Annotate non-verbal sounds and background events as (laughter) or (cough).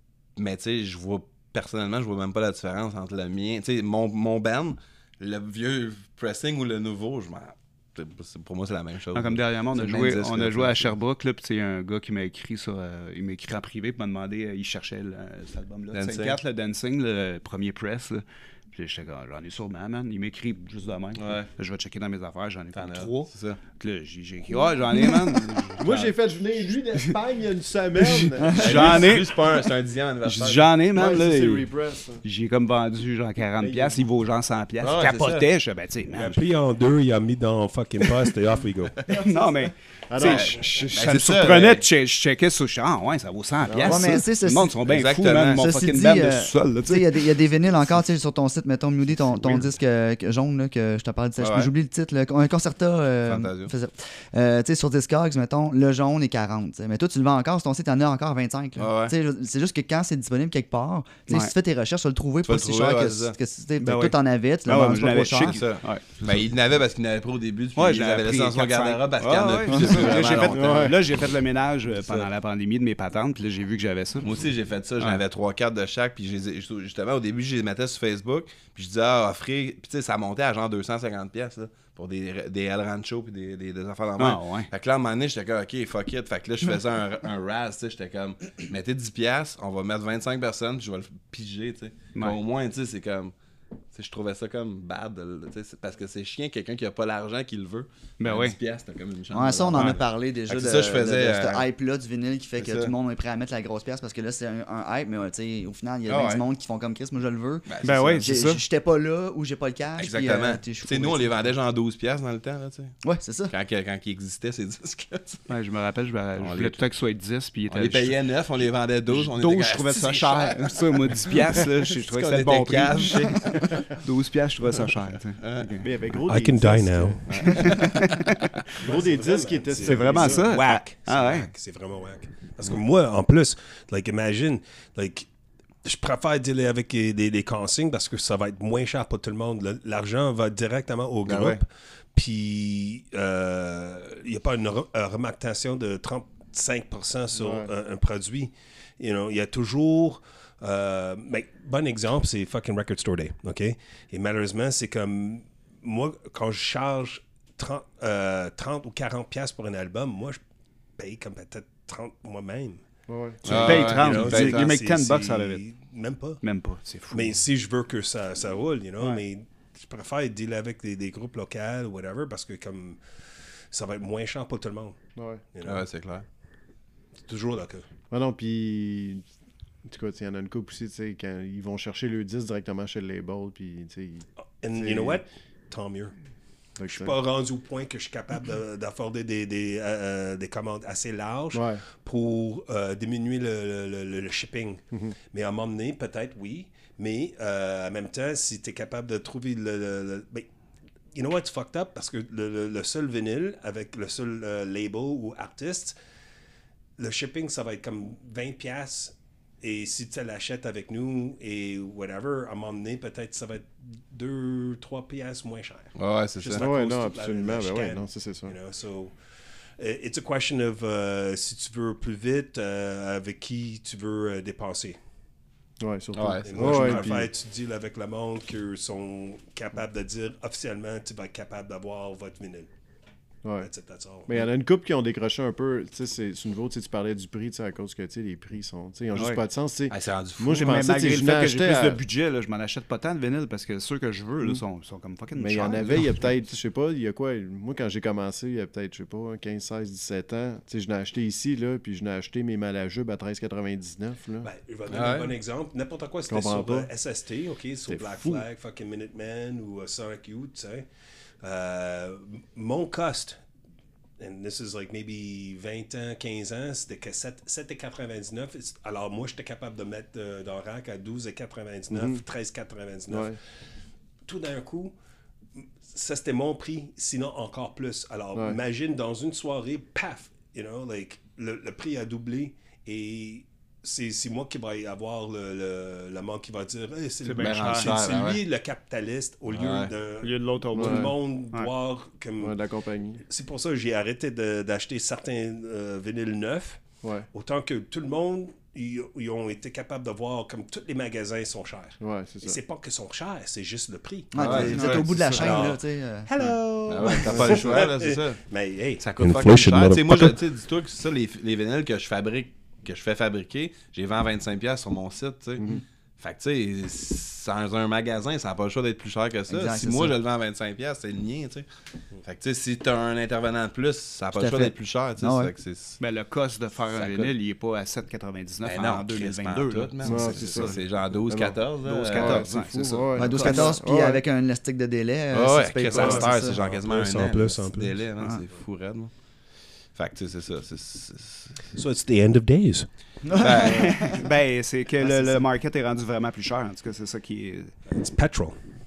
mais tu sais, je vois, personnellement, je vois même pas la différence entre le mien, tu sais, mon, mon band, le vieux pressing ou le nouveau, je m'en... c'est- Pour moi, c'est la même chose. Non, Ah, comme dernièrement, on C'est a le joué, même disque, on a là, joué tu à sais. Sherbrooke, là, puis tu sais, il y a un gars qui m'a écrit sur, euh, il m'a écrit en privé, puis m'a demandé, euh, il cherchait le- cet album-là, Dancing. 54, le Dancing, le premier press. là. Puis j'étais comme, j'en ai sûrement, man. Il m'écrit juste de même. Là, Je vais checker dans mes affaires, j'en ai comme trois. C'est ça. Puis Là, j'ai j'ai écrit, ouais, j'en ai, man. Moi, j'ai fait venir lui d'Espagne il y a une semaine. J'en ai. Lui, c'est pas un, c'est un dixième J'ai anniversaire. dit, j'en ai, man. Ouais, là, ça, c'est il- repress, hein. ça. j'ai comme vendu genre 40$, piastres, il vaut genre 100$. piastres. ouais, je c'est ça. capotais, je dis, ben, tu sais, man. Pris en deux, il a mis dans fucking poste et off we go. (laughs) Ah non, mais. tu sais, non. je- je- Ben, ça c'est me ça, surprenait, mais- de che- je checkais sur ah ouais, ça vaut 100$. Ouais, mais piastres, tu sais, ça. Le ceci- monde sont bien fous, Exactement. man, mon Ceci fucking dit, band de euh, sous-sol, là, tu Tu sais, il y sais. a des- il y, a des vinyles encore, tu sais, sur ton site, titre, mettons, Moody, ton, ton disque euh, que- jaune là, que je te parle. de- Ouais. J'oublie le titre. là, un concerta. euh, Fantasio. faisait- euh, tu sais, sur Discogs, mettons, le jaune est 40. tu sais. Mais toi, tu le vends encore sur ton site, en as encore 25. là. Ah ouais. Tu sais, je- C'est juste que quand c'est disponible quelque part, tu sais, Ouais. si tu fais tes recherches, tu vas le trouver vas pas le si trouver, cher ouais, que, c'est ça. que c'était. Ben toi, ouais. t'en avais, tu le Ah ouais, vends je pas trop l'avais, je sais cher. que- ouais. Ben, il n'avait parce qu'il n'avait pas au début. Puis Ouais, il je l'avait l'avais laissé pris dans son 400. garde-robe parce qu'il y en Ah, a ouais. plus J'ai depuis fait- vraiment j'ai fait- longtemps. ouais. Là, j'ai fait le ménage euh, pendant la pandémie de mes patentes, puis là, j'ai vu que j'avais ça. Moi aussi, j'ai fait ça. J'en Ouais. avais trois cartes de chaque. Puis je les ai- je- justement, au début, je les mettais sur Facebook. Puis je disais, ah, offrir. Puis tu sais, ça montait à genre 250$ pièces là, pour des, des El Rancho puis des, des, des affaires dans Ah, ouais. Fait que là, à un moment donné, j'étais comme, OK, fuck it. Fait que là, je faisais un, un RAS. tu sais, J'étais comme, mettez 10$, on va mettre 25 personnes. Puis je vais le piger. tu sais. Mais Ouais. Au moins, tu sais, c'est comme. tu sais, Je trouvais ça comme bad de- tu sais, c'est- parce que c'est chiant quelqu'un qui a pas l'argent qui le veut. Ben À oui. 10$, t'as comme une chance. Ouais, ça, on en Ouais. a parlé déjà Fait de, que c'est ça, je de- de- faisais, de ce euh, hype-là du vinyle qui fait que c'est ça. tout le monde est prêt à mettre la grosse pièce parce que là, c'est un, un hype, mais ouais, tu sais, au final, il y a Ah bien ouais. du monde qui font comme Chris, moi je le veux. Ben, Ben oui, J'ai- c'est ça. J'étais pas là ou j'ai pas le cash. puis, euh, Exactement. t'es- je suis Tu sais, nous, on fourré. les vendait genre 12$ piastres dans le temps, là, tu sais. Ouais, c'est ça. Quand, que- quand ils existaient, ces (laughs) disques Ouais, je me rappelle, je, me- je On voulais les- tout le temps que ce soit 10, puis il était On les payait 9, on les vendait 12. On 12, je trouvais ça cher. (laughs) Ça, moi, 10 piastres, là, je trouvais que qu'on c'était le était bon prix. cave. je sais. 12 piastres, je trouvais ça cher. tu sais. Ok. Mais il y avait gros I des can die disques, now. euh, Gros des disques qui étaient C'est vraiment ça. Whack. Ah ouais. C'est whack. C'est vraiment whack. Parce que moi, en plus, like, imagine, like, je préfère dealer avec des, des- des consignes parce que ça va être moins cher pour tout le monde. Le- L'argent va directement au groupe. ouais. Puis, euh, il n'y a pas une re- euh, remarquation de 35% sur un, un produit. You know, Il y a toujours. euh, mais bon exemple, c'est fucking Record Store Day. OK? Et malheureusement, c'est comme. Moi, quand je charge 30, euh, 30 ou 40$ piastres pour un album, moi, je paye comme peut-être 30 moi-même. Tu payes ouais, 30. You know, tu dis, c'est- Ah, ben, You make c'est- 10 bucks c'est- out of it. Même pas. Même pas, c'est fou. Mais si je veux que ça, ça roule, you know, mais je préfère dealer avec des, des groupes locaux ou whatever parce que comme ça va être moins cher pour tout le monde. Ouais. you (laughs) know. Ouais, c'est clair. C'est toujours le cas. Ah non, puis. En tout cas, tu sais, il y en a une couple aussi, tu sais, quand ils vont chercher le disque directement chez le label, puis, tu sais. ils- And you know what? Tant mieux. fait que Je ça- suis pas rendu au point que je suis capable de- d'afforder des, des, euh, euh, des commandes assez larges Ouais. pour euh, diminuer le, le- le- le shipping. Mais à un moment donné, peut-être oui. Mais euh, en même temps, si tu es capable de trouver le. le- le- ben, you know what's fucked up? Parce que le, le- le seul vinyle avec le seul euh, label ou artiste, le shipping, ça va être comme 20$. piastres. Et si tu l'achètes avec nous et whatever, à un moment donné, peut-être ça va être 2-3$ piastres moins cher. Ouais, c'est Juste ça. à Ouais, cause non, de la- absolument. Ben la ouais, chicane, non, ça, c'est sûr. you know, so, uh, it's a question of uh, si tu veux plus vite, uh, avec qui tu veux euh, dépasser. Ouais, surtout. Ouais, Et c'est moi, Ouais, je puis- préfère étudier avec le monde qui sont capables de dire officiellement tu vas être capable d'avoir votre vinyle. ouais. That's it, that's all. Mais il y en a une couple qui ont décroché un peu. Tu sais, c'est- c'est nouveau. Tu sais, tu parlais du prix, tu sais, à cause que tu sais, les prix sont. Tu sais, ils n'ont juste Ouais. pas de sens. tu sais. Ah, c'est rendu fou. Moi, j'ai Mais pensé tu sais, malgré je le n'ai fait que j'ai acheté. plus à- Hmm. de budget, là, je m'en achète pas tant de vinyle parce que ceux que je veux là, sont, sont comme fucking Mais il y chers, en là. avait, il y a peut-être, je sais pas, il y a quoi, moi quand j'ai commencé, il y a peut-être, je sais pas, 15, 16, 17 ans, tu sais, je l'ai acheté ici, là, puis je l'ai acheté mes malajubes à 13,99, là. Ben, je vais donner un Ouais. bon exemple. N'importe quoi, c'était Ah Comprends sur pas. euh, SST, OK, sur C'est Black fou. Flag, fucking Minuteman ou euh, Sonic Youth, tu sais. Euh, m- mon cost, and this is like maybe 20 ans, 15 ans, c'était que 7 7,99. It's- Alors moi, j'étais capable de mettre euh, dans le rack à 12,99, 13,99. Mm-hmm. Ouais. Tout d'un coup, ça c'était mon prix, sinon encore plus. Alors Ouais. imagine dans une soirée, paf, you know, like le, le prix a doublé et c'est c'est moi qui va y avoir le, le, le monde qui va dire Hey, c'est le bien cher. cher, C'est- ben c'est lui le capitaliste au lieu Ouais. de Au lieu de l'autre tout autour. le monde Ouais. voir comme Ouais, de la compagnie. c'est pour ça que j'ai arrêté de- d'acheter certains euh, vinyles neufs Ouais, autant que tout le monde ils, ils ont été capables de voir comme tous les magasins sont chers ouais, c'est et ça. c'est pas que sont chers c'est juste le prix Ouais, Ouais, t'es- c'est vous êtes ça, au bout de la c'est chaîne, ça. là, tu sais. euh. hello Ah ouais, t'as pas le choix, là, c'est ça. mais hey Ça coûte fucking Inflation, cher. Tu sais, moi, je- motherfucker. tu sais, dis-toi que ça, les, les vinyles que je fabrique, que je fais fabriquer, j'ai vend 25$ sur mon site, tu sais. Fait que, tu sais, sans un magasin, ça n'a pas le choix d'être plus cher que ça. Exact, si c'est moi, ça. je le vends à 25$, c'est le mien, tu sais. Fait que, tu sais, si t'as un intervenant de plus, ça n'a pas Tout le à choix fait. d'être plus cher, tu sais. Ah ouais. Fait que c'est- (laughs) Mais le cost de faire Ça un coûte. vinyle, il est pas à 7,99 Ben en non, Chris, 2022. là. pantoute, man. Ouais, C'est- c'est ça, ça. C'est genre 12, 14. 12, 14. 14, ouais, c'est ça. Ouais, Ouais, 12-14, puis Ouais. avec un élastique de délai. euh, Ah si ouais, tu payes Chris pas, Astor, ça. c'est genre quasiment plus, un en an. plus, là, en ce plus. délai, man, C'est fou, raide. là. Fait que, tu sais, c'est ça. c'est- c'est- So it's the end of days. Ben, (laughs) ben, c'est Ah, que le, le market est rendu vraiment plus cher. En tout cas, c'est ça qui est. It's petrol.